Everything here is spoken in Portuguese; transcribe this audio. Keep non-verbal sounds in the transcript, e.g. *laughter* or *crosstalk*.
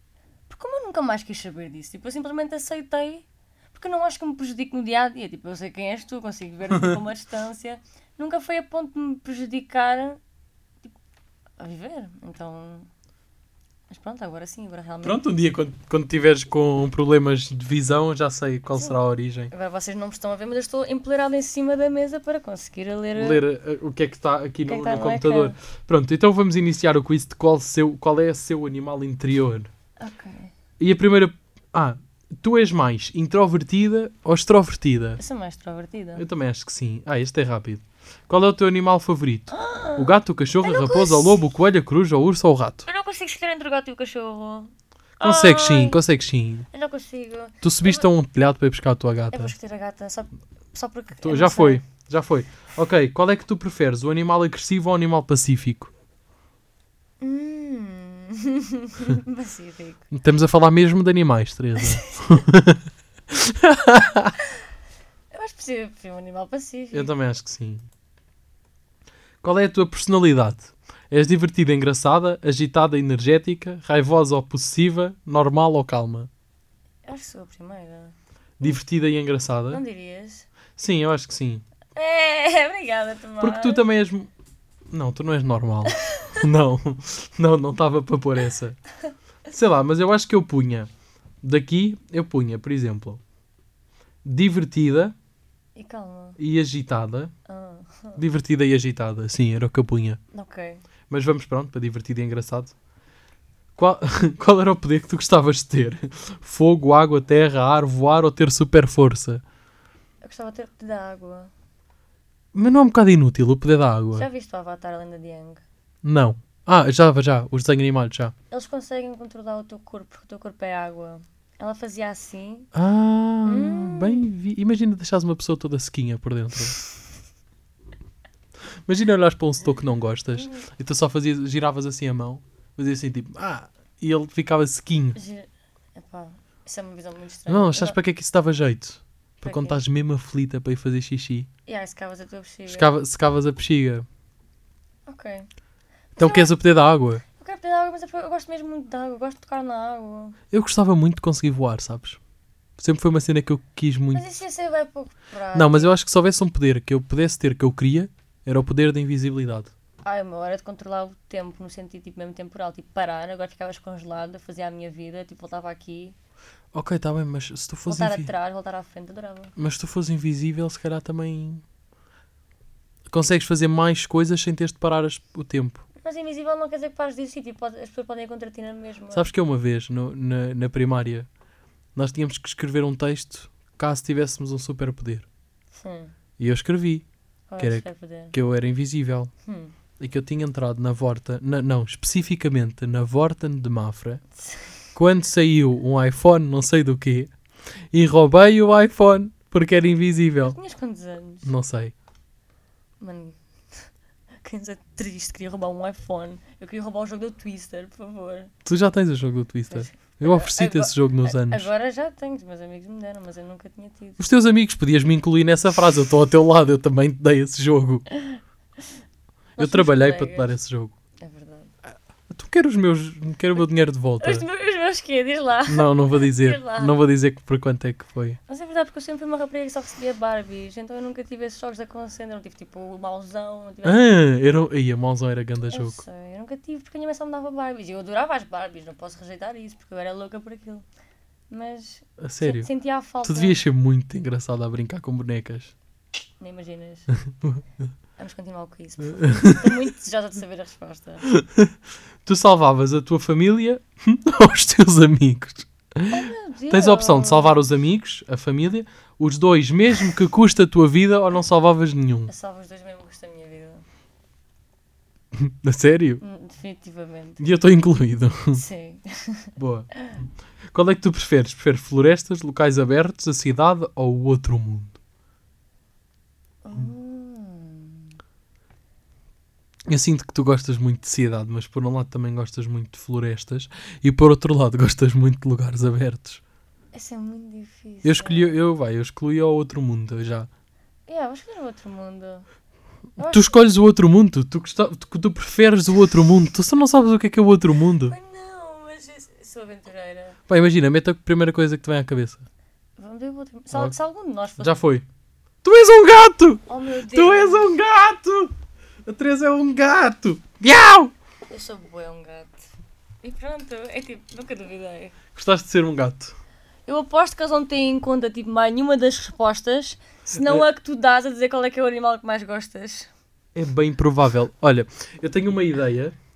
Porque nunca mais quis saber disso. Tipo, eu simplesmente aceitei, porque eu não acho que me prejudique no dia a dia. Tipo, eu sei quem és tu, consigo ver tipo, *laughs* a uma distância. Nunca foi a ponto de me prejudicar tipo, a viver. Então. Mas pronto, agora sim, agora realmente. Pronto, um dia quando, quando tiveres com problemas de visão, já sei qual será a origem. Agora vocês não me estão a ver, mas eu estou empoleirada em cima da mesa para conseguir a ler. Ler eh, o que é que está aqui que no, é que está no no computador. ecrã? Pronto, então vamos iniciar o quiz de qual, seu, qual é o seu animal interior. Ok. E a primeira. Ah, tu és mais introvertida ou extrovertida? Eu sou mais extrovertida. Eu também acho que sim. Ah, este é rápido. Qual é o teu animal favorito? Ah, O gato, o cachorro, a raposa, o lobo, o coelho, a coruja, o urso ou o rato? Eu não consigo escolher entre o gato e o cachorro. Consegues sim, Ai. consegues sim. Eu não consigo. Tu subiste a um telhado para ir buscar a tua Eu gata. vou escolher a gata só, só porque. Tá. Tu- eu já não sei. foi, já foi. Ok, qual é que tu preferes? O animal agressivo ou o animal pacífico? Hum. *laughs* Pacífico. Estamos a falar mesmo de animais, Teresa. Eu acho que prefiro prefiro um animal pacífico. Eu também acho que sim. Qual é a tua personalidade? És divertida, engraçada, agitada, energética, raivosa ou possessiva, normal ou calma? Eu acho que sou a primeira. Divertida e Não engraçada? dirias? Sim, eu acho que sim. É, *laughs* obrigada, Tomás. Porque tu também és. Não, tu não és normal. não, não, não estava para pôr essa. Sei lá, mas eu acho que eu punha. Daqui eu punha, por exemplo, divertida E calma. e agitada. Ah, Divertida e agitada, sim, era o que eu punha. ok. Mas vamos pronto, para divertido e engraçado. Qual, *laughs* qual era o poder que tu gostavas de ter? Fogo, água, terra, ar, voar ou ter super força? Eu gostava até de dar água. Mas não é um bocado inútil o poder da água? Já viste o Avatar a Lenda de Yang? Não. Ah, já, já, os desenhos animados já. Eles conseguem controlar o teu corpo, porque o teu corpo é água. Ela fazia assim. Ah, Hum. bem vi. Imagina deixares uma pessoa toda sequinha por dentro. Imagina olhares para um setor que não gostas e tu só fazias, giravas assim a mão, fazias assim tipo, ah, e ele ficava sequinho. Gira... Epá, isso é uma visão muito estranha. Não, Eu achas não- para que é que isso dava jeito? Para Para quando quê? É. estás mesmo aflita para ir fazer xixi. Yeah, escavas a tua bexiga. Secava, secavas a bexiga. Ok. Então Mas eu queres o poder da água? Eu quero beber água, mas é porque eu gosto mesmo muito de água. Eu gosto de tocar na água. Eu gostava muito de conseguir voar, sabes? Sempre foi uma cena que eu quis muito. Mas isso ia ser bem pouco prático. Não, mas eu acho que se houvesse um poder que eu pudesse ter que eu queria, era o poder da invisibilidade. Ai, meu, era é de controlar o tempo, no sentido tipo, mesmo temporal. Tipo, parar, agora ficavas congelado, eu fazia a minha vida, tipo, voltava aqui, Ok, está bem, mas se tu fores voltar invi- atrás, voltar à frente, adorava. mas se tu fores invisível, se calhar também consegues fazer mais coisas sem teres de parar as- o tempo. Mas invisível não quer dizer que pares de existir, tipo, pode- as pessoas podem ir contra ti na mesma. Sabes que eu uma vez, no- na, na primária, nós tínhamos que escrever um texto caso tivéssemos um superpoder. Sim, E eu escrevi qual Que é era- que vai poder? que eu era invisível Hum. e que eu tinha entrado na Vorta, na- não, especificamente na Vorten de *laughs* Mafra, quando saiu um iPhone, não sei do quê, e roubei o iPhone porque era invisível. Tinhas quantos anos? Não sei. Mano, *laughs* criança triste, queria roubar um iPhone. Eu queria roubar o jogo do Twister, por favor. Tu já tens o jogo do Twister. Eu ofereci-te esse jogo nos anos. Agora já tenho, os meus amigos me deram, mas eu nunca tinha tido. Os teus amigos, podias me incluir nessa frase. Eu estou ao teu lado, eu também te dei esse *laughs* jogo. Eu somos trabalhei para te colegas. dar esse jogo. É verdade. Tu quero os meus, quero o meu dinheiro de volta. Os meus, os meus quê? Diz lá. Não, não vou dizer. Sei lá. Não vou dizer que por quanto é que foi. Mas é verdade, porque eu sempre fui uma rapariga que só recebia Barbies, então eu nunca tive esses jogos da Consender, não tive tipo o mauzão, não tive. Ah, era... Ih, a mãozão era ganda Eu jogo. sei, eu nunca tive porque a minha mãe só me dava Barbies e eu adorava as Barbies, não posso rejeitar isso porque eu era louca por aquilo. Mas A sério. sen- sentia a falta. Tu devias ser muito engraçado a brincar com bonecas. Nem *laughs* imaginas. Vamos continuar o quiz, por favor. Estou muito desejosa de saber a resposta. Tu salvavas a tua família *laughs* ou os teus amigos? Meu *laughs* Tens a opção de Deus. salvar os amigos, a família, os dois, mesmo que custe a tua vida, ou não salvavas nenhum. Eu salvo os dois mesmo que da minha vida. A sério? Hum, *laughs* Definitivamente. E eu estou incluído. *laughs* Sim. Boa. Qual é que tu preferes? Preferes florestas, locais abertos, a cidade ou o outro mundo? Hum. Eu sinto que tu gostas muito de cidade, mas por um lado também gostas muito de florestas e por outro lado *laughs* gostas muito de lugares abertos. Essa é muito difícil. Eu escolhi, eu, vai, eu escolhi ao outro mundo eu já. Yeah, vou escolher o outro mundo. Eu Tu acho- escolhes o outro mundo, tu, gosta- tu, tu preferes o outro mundo, tu só não sabes o que é que é o outro mundo. Ai, não, mas eu sou aventureira. Pá, imagina, meta a primeira coisa que te vem à cabeça. Vamos ver o outro. Se, al- Ok. se algum de nós fosse. Já foi. Tu és um gato! Oh meu Deus! Tu és um gato! A Teresa é um gato! Miau! Eu sou bué um gato. E pronto, é tipo, nunca duvidei. Gostaste de ser um gato? Eu aposto que eles não têm em conta tipo, mais nenhuma das respostas, senão a que tu dás a dizer qual é que é o animal que mais gostas. É bem provável. Olha, eu tenho uma ideia